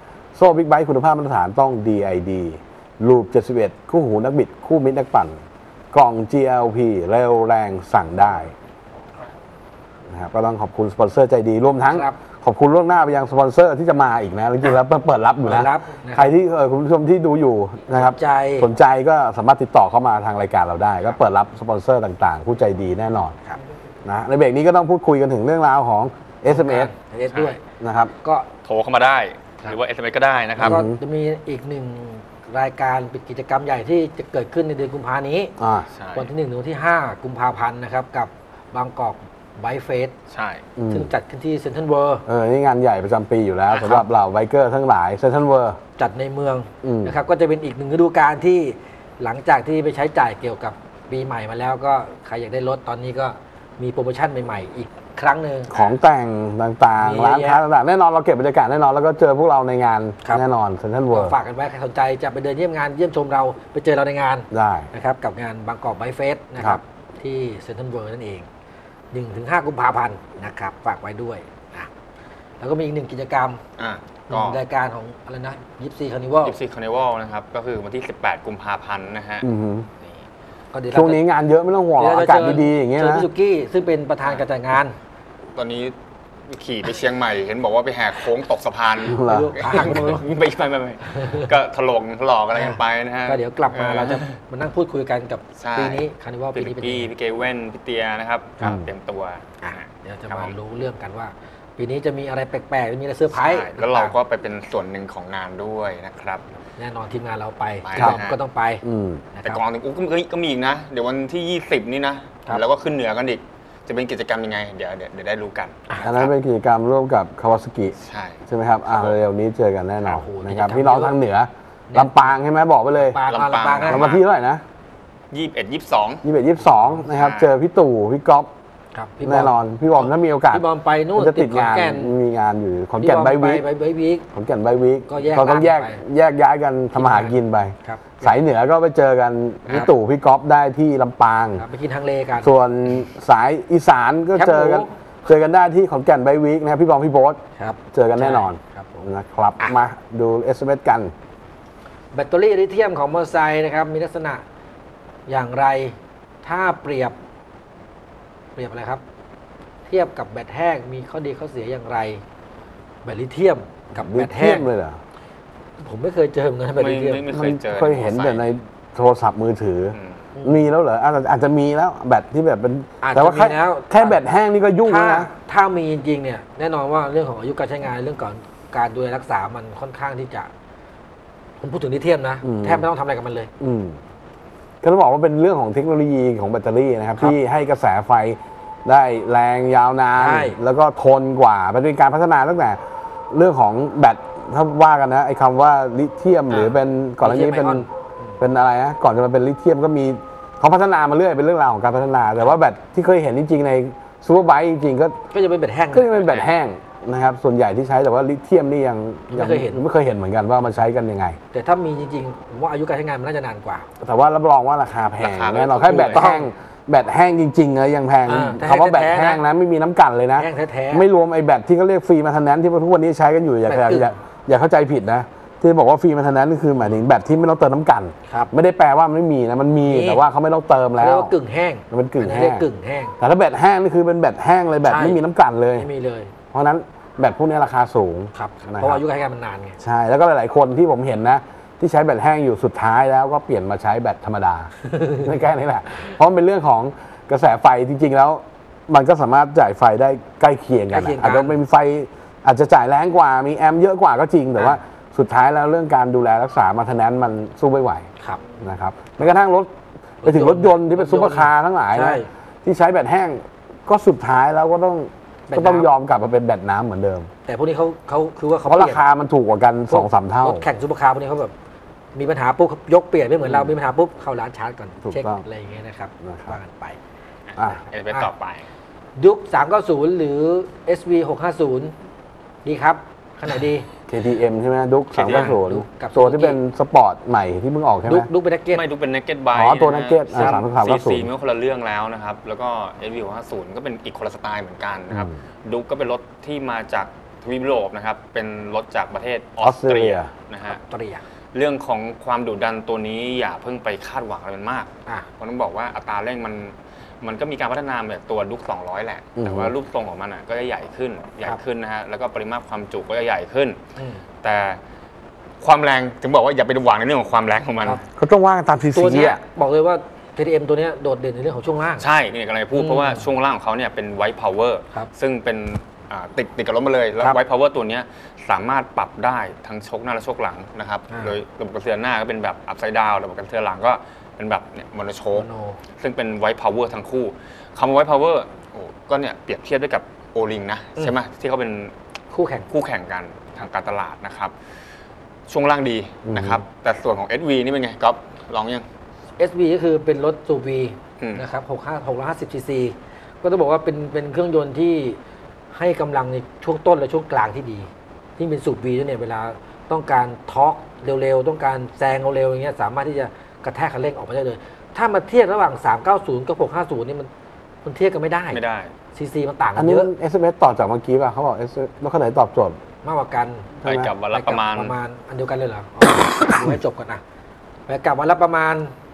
โซ่บิ๊กไบค์คุณภาพมาตรฐานต้อง DID ลูป 71 คู่หูนักบิด คู่มิตรนักปั่น กล่อง GLP เร็วแรงสั่งได้นะครับก็ต้องขอบคุณสปอนเซอร์ใจดีรวมทั้งครับ ขอบคุณล่วงหน้าไปยังสปอนเซอร์ที่จะมาอีกนะจริงๆแล้วเปิดรับอยู่นะเปิดรับนะครับใครที่เออคุณผู้ชมที่ดูอยู่นะครับสนใจ สนใจก็สามารถติดต่อเข้ามาทางรายการเราได้ ก็เปิดรับสปอนเซอร์ต่างๆ ผู้ใจดีแน่นอนครับนะในเบรกนี้ก็ต้องพูดคุยกันถึงเรื่องราวของ SMS เอสด้วย นะครับ ก็โทรเข้ามาได้ หรือว่า SMS ก็ได้นะครับ ก็จะมีอีกหนึ่งรายการเป็นกิจกรรมใหญ่ที่จะเกิดขึ้นในเดือนกุมภานี้ อ่า ใช่วันที่1ถึงวันที่ 5 กุมภาพันธ์นะครับ กับบางกอก ไบเฟสใช่ อืมซึ่งจัดขึ้นที่เซ็นทรัลเวิร์ เออนี่งานใหญ่ประจำปีอยู่แล้วครับ สำหรับเหล่าไบเกอร์ทั้งหลายเซนทรัลเวิร์ จัดในเมืองอืม นะครับก็จะเป็นอีกหนึ่งฤดูกาลที่หลังจากที่ไปใช้จ่ายเกี่ยวกับปีใหม่มาแล้วก็ใครอยากได้รถตอนนี้ก็มีโปรโมชั่นใหม่ๆ อีกครั้งหนึ่ง ของแต่งต่างมีๆร้านเยอะค้าต่างๆ แน่นอนเราเก็บบรรยากาศแน่นอนแล้วก็เจอพวกเราในงานครับ แน่นอนเซนทรัลเวิก็ร์ฝากกันไว้ใครสนใจจะไปเดินเยี่ยมงานเยี่ยมชมเราไปเจอเราในงานได้ นะครับกับงานบางกอกไบเฟสนะคครัรับ บที่เซ็นทรัลเวิร์นั่นเอง 1ถึง5กุมภาพันธ์นะครับฝากไว้ด้วยนะแล้วก็มีอีกหนึ่งกิจกรรมอะหก็นึ่งรายการของอะไรนะยิปซีคานิวัลยิปซีคาร์นิวัลนะครับ ก็คือวันที่ 18 กุมภาพันธ์นะฮะอือหือนี่ก็เดี๋ยวช่วงนี้งานเยอะไม่ต้องห่วงหรอกอากาศดีๆอย่างเงี้ยเชิญนะ พี่สุกี้ซึ่งเป็นประธานการจัดงาน ตอนนี้ ขี่ไปเชียงใหม่ เห็นบอกว่าไปแหกโค้งตกสะพานเหรอทางนู้นไม่ไม่ไม่ไม่ก็ถลงถลอกอะไรกันไปนะฮะ ก็เดี๋ยวกลับมาเราจะมานั่งพูดคุยกันกับใช่ ปีนี้คานิวัลพี่ปีนี้เป็นพี่ยังไงพี่เกเว่นพี่เตียนะครับครับ เตรียมตัว อะเดี๋ยวจะครับมาผม รู้เรื่องกันว่า ปีนี้จะมีอะไรแปลกๆจะมีอะไรเซอร์ไพรใช่ส์แล้วเราก็ไปเป็นส่วนหนึ่งของงานด้วยนะครับ แน่นอนทีมงานเราไปไปพี่บอมนะฮะก็ต้องไปอืม นะคแต่รับก่อนหนึ่งอุ๊ยก็มีก็มีอีกนะ เดี๋ยววันที่ 20 นี่นะ ครับ แล้วก็ขึ้นเหนือกันอีก จะเป็นกิจกรรมยังไง เดี๋ยวเดี๋ยวเดี๋ยวได้รู้กันอันนั้นเป็นกิจกรรมร่วมกับคาวาสกิใช่ ใช่ไหมครับอ่าครับผมเร็วๆนี้เจอกันแน่นอนโอ้โหนะครับกิจกรรม พี่น้องทางเหนือลำปางใช่ไหมบอกไปเลยปางลำปาง ลำปางนะแล้ววันที่เท่าไหร่นะยี่สิบเอ็ดยี่สิบสอง ยี่สิบเอ็ดยี่สิบสองนะครับ ใช่ เจอพี่ตู่พี่ก๊อฟ ครับพี่บอม แน่นอนพี่บอมถ้ามีโอกาสพี่บอมไปนู่นจะติดขอนงานแก่นมีงานอยู่ขอนพี่แก่นบอมไบไปวีคไปไบวีคขอนแก่นไบวีคก็แยกเราต้องแยกร้านไปแยกย้ายกันทำมาหากินไป ครับสายเหนือก็ไปเจอกันพี่ตู่พี่ก๊อฟได้ที่ลำปาง ครับไปกินทางเลกัน ส่วนสายอีสานก็แคบเจอกันหมูเจอกันได้ที่ขอนแก่นไบวีคนะครับพี่บอมพี่โบ๊ทครับเจอกันแน่นอนครับผม นะครับ อะ มาดู SMS กัน แบตเตอรี่ลิเธียมของมอเตอร์ไซค์นะครับมีลักษณะอย่างไร ถ้าเปรียบ เปรียบอะไรครับ เทียบกับแบตแห้งมีข้อดีข้อเสียอย่างไร แบตลิเธียมกับแบลิตเทีแห้ยงมเลยเหรอผมไม่เคยเจอเหมือนกันนะแบไม่ตลิเธียมไม่ไม่เคยเจอเคยเห็นแต่ในโทรศัพท์มือถือออืมมีแล้วเหรออาจจะอาจจะมีแล้วแบตที่แบบเป็นอาจแต่จะว่ามีแค่แล้วแค่แบตแห้งนี่ก็ยุ่งถ้าแล้วนะถ้ามีจริงๆเนี่ยแน่นอนว่าเรื่องของอายุการใช้งานเรื่องก่อนการดูแลรักษามันค่อนข้างที่จะ ผมพูดถึงลิเธียมนะอืมแทบไม่ต้องทำอะไรกับมันเลยอืม ก็ต้องบอกว่าเป็นเรื่องของเทคโนโลยีของแบตเตอรี่นะครับครับที่ให้กระแสไฟได้แรงยาวนาน ใช่ แล้วก็ทนกว่ามันเป็นการพัฒนาตั้งแต่เรื่องของแบตถ้าว่ากันนะไอ้คำว่าลิเธียมหรือเป็นก่อนหน้านี้เป็นลิเธียมไอออนเป็นอะไรนะก่อนจะมาเป็นลิเธียมก็มีเขาพัฒนามาเรื่อยเป็นเรื่องราวของการพัฒนา แต่ว่าแบตที่เคยเห็นจริงๆในซูเปอร์ไบค์จริงๆก็ก็จะเป็นแบตแห้ง ก็ยังเป็นแบตแห้ง นะครับส่วนใหญ่ที่ใช้แต่ว่าลิเธียมนี่ยังไม่เคยเห็น ไม่เคยเห็นเหมือนกันว่ามันใช้กันยังไง แต่ถ้ามีจริงๆผมว่าอายุการใช้งานมันน่าจะนานกว่า แต่ว่ารับรองว่าราคาแพงราคาแน่นอนถูกแค่แบตถูกแห้งแบตแห้งจริงๆนะยังแพงอ่าแต่คำว่าแบตแท้ๆนะแห้งนะไม่มีน้ำกันเลยนะ แห้งแท้ๆ ไม่รวมไอ้แบตที่เขาเรียกฟรีมาทนแนนที่ทุกวันนี้ใช้กันอยู่อย่าแบตกึ่งอย่าอย่าเข้าใจผิดนะ ที่บอกว่าฟรีมาทนแนนนี่คือหมายถึงแบตที่ไม่ต้องเติมน้ำกัน ครับ ไม่ได้แปลว่ามันไม่มีนะมันมีมี แต่ว่าเขาไม่ต้องเติมเขาแล้เรียว กว่ากึ่งแห้งมันเป็นกึ่งอัแห้ง เรียกกึ่งแห้ง แต่ถ้าแบตแห้งนี่คือเป็นแบตแห้งเลยแบตใช่ ไม่มีน้ำกันเลย ไม่มีเลย เพราะฉะนั้น แบตพวกนี้ราคาสูง ครับ นะครับ เพราะว่าอายุการใช้งานมันนานไง ใช่ แล้วก็หลาย ๆ คนที่ผมเห็นนะ ที่ใช้แบตแห้งอยู่สุดท้ายแล้วก็เปลี่ยนมาใช้แบตธรรมดา ไม่แค่นี้แหละ เพราะมันเป็นเรื่องของกระแสไฟจริง ๆ แล้ว มันก็สามารถจ่ายไฟได้ใกล้เคียงกันใกล้เคียงอะกัน อาจจะไม่มีไฟอาจจะจ่ายแรงกว่ามีแอมป์เยอะกว่าก็จริง แต่ว่าสุดท้ายแล้วเรื่องการดูแลรักษามาทนแนนมันสู้ไม่ไหวครับ นะครับแม้กระทั่งรถไปถึงรถยนต์ที่เป็นซุปเปอร์คาร์ทั้งหลายใช่ นะที่ใช้แบตแห้งก็สุดท้ายแล้วก็ต้องแบต ก็ต้องน้ำยอมกลับมาเป็นแบตน้ำเหมือนเดิม แต่พวกนี้เขาเขาคือว่าเขาเพราะปราลี่ยนคามันถูกกว่ากันสองสามเท่า รถแข่งซุปเปอร์คาร์พวกนี้เขาแบบมีปัญหาปุ๊บยกเปลี่ยนไม่เหมือนเรา มีปัญหาปุ๊บเข้าร้านชาร์จก่อนถูกเช็คต้องอะไรอย่างเงี้ยนะครับนะครับ ว่ากันไปอะเอเวต่อไปยุค390 หรือ SV 650 ดีครับขนาดดี KTM ใช่ไหมดุ๊ก KTM 390กับตัวที่เป็นสปอร์ตใหม่ที่เพิ่งออกใช่ไหมดุกดุกเป็นนักเก็ตไม่ดูเป็น naked b อ๋อตัว naked อ่า390ซีซีมันก็คนละเรื่องแล้วนะครับ แล้วก็ SV 50ก็เป็นอีกคนละสไตล์เหมือนกันนะครับอืมดุกก็เป็นรถที่มาจากทวีปยุโรปนะครับเป็นรถจากประเทศออออสสเตเตรรีเลียยนะฮะตรียเรื่องของความดุดันตัวนี้อย่าเพิ่งไปคาดหวังอะไรมันมากอะเพราะต้องบอกว่าอัตราเร่งมัน มันก็มีการพัฒนามาจากตัวดุก200 แหละ อืมแต่ว่ารูปทรงของมันอะก็จะใหญ่ขึ้นใหญ่ครับขึ้นนะฮะแล้วก็ปริมาตรความจุก็จะใหญ่ขึ้น อืม แต่ความแรงถึงบอกว่าอย่าไปหวังในเรื่องของความแรงของมัน ครับ เขาต้องว่ากันตามทีตัวซีเนี้ยอะ บอกเลยว่า KTM ตัวเนี้ยโดดเด่นในเรื่องของช่วงล่าง ใช่นี่กำลังจะพูดอืมเพราะว่าช่วงล่างของเขาเนี่ยเป็นไวท์พาวเวอร์ครับซึ่งเป็นอ่าติดติดกับรถมาเลย แล้วครับไวท์พาวเวอร์ตัวเนี้ยสามารถปรับได้ทั้งชกหน้าและชกหลังนะครับอ่า โดยระบบกระเทือนหน้าก็เป็นแบบอัพไซด์ดาวระบบกระเทือนหลังก็ เป็นแบบเนี่ยมอนโชคโนซึ่งเป็นไวท์พาวเวอร์ทั้งคู่คำว่าไวท์พาวเวอร์ก็เนี่ยเปรียบเทียบได้กับโอลิงนะ อืม ใช่ไหมที่เขาเป็นคู่แข่ง คู่แข่งกันทางการตลาดนะครับ ช่วงล่างดีนะครับ แต่ส่วนของ SV นี่เป็นไงก๊อฟลองยัง SV ก็คือเป็นรถสูบ V อืม นะครับ65 650 cc ก็ต้องบอกว่าเป็นเป็นเครื่องยนต์ที่ให้กำลังในช่วงต้นและช่วงกลางที่ดี ที่เป็นสูบ V ด้วยเนี่ยเวลาต้องการทอร์กเร็วๆ ต้องการแซงเร็วๆอย่างเงี้ยสามารถที่จะ กระแทกคันเร่งออกมาได้เลย ถ้ามาเทียบระหว่าง 390 กับ 650 นี่มันมันเทียบกันไม่ได้ไม่ได้ซีซีมันต่างกัอันนนี้เยมัอะน SMS ต่อจากเมื่อกี้ป่ะเขาบอก SMS รถคันไหนตอบโจทย์ มากกว่ากันใช่ไหมไปกับวันละประมาณประมาณอันเดียวกันเลยเหรออ๋อดูให้จบก่อนนะไปกลับวันละประมาณ